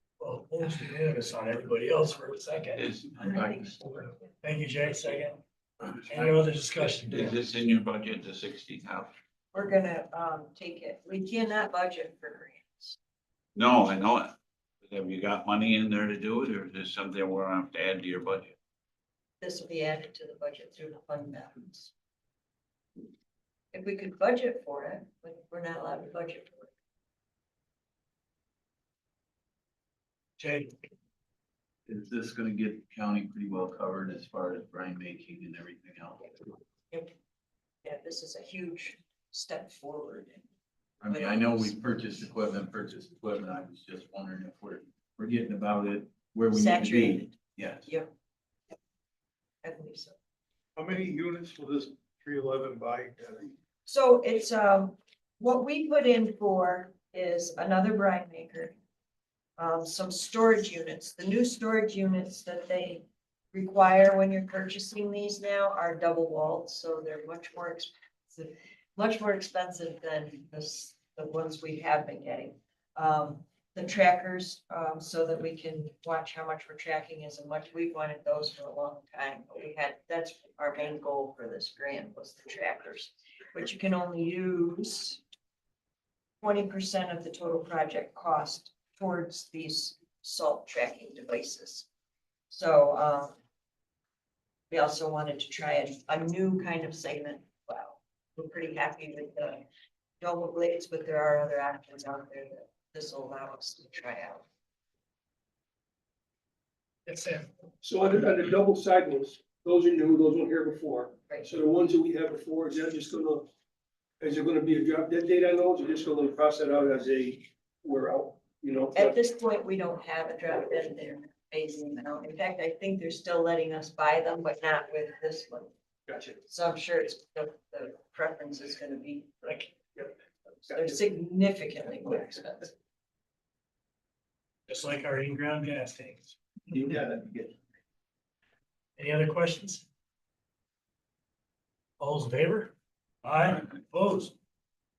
Well, almost unanimous on everybody else for a second. Is, I'd like to- Thank you, Jay, second. Any other is discussion? this in your budget, the sixty thousand? We're gonna, um, take it, we cannot budget for grants. No, I know it. But Have you got money in there to do it, or is this something we're gonna have to add to your budget? This will be added to the budget through the fund balance. If we could budget for it, but we're not allowed to budget for it. Jay, is this gonna get the county pretty well covered as far as brine making and everything else? Yeah, this is a huge step forward. I mean, I know we purchased equipment, purchased equipment, I was just wondering if we're, we're getting about it where we need to be. Saturated, Yes, yep. I believe so. How many units will this three eleven buy? Debbie? So it's, um, what we put in for is another brine maker. Um, some storage units, the new storage units that they require when you're purchasing these now are double walled, so they're much more expensive. Much more expensive than the, s- the ones we have been getting. Um, the trackers, um, so that we can watch how much we're tracking is and much, we've wanted those for a long time. but We had, that's our main goal for this grant was the trackers but you can only use twenty percent of the total project cost towards these salt tracking devices. So, um, we also wanted to try a, a new kind of segment. Wow, we're pretty happy with the double blades, but there are other options out there that this will allow us to try out. that's it. So under, under double side ones, those are new, those weren't here before. Right. So the ones that we had before, is that just gonna, is there gonna be a drop dead date on those, or just gonna cross that out as a, we're out, you know? At this point, we don't have a drop dead there phasing them out. In fact, I think they're still letting us buy them, but not with this one. Gotcha. So I'm sure it's, the, the preference is gonna be like, they're Gotcha. significantly more expensive. Just like our in-ground gas tanks. yeah, that'd be good. Any other questions? All's in favor? Aye, opposed?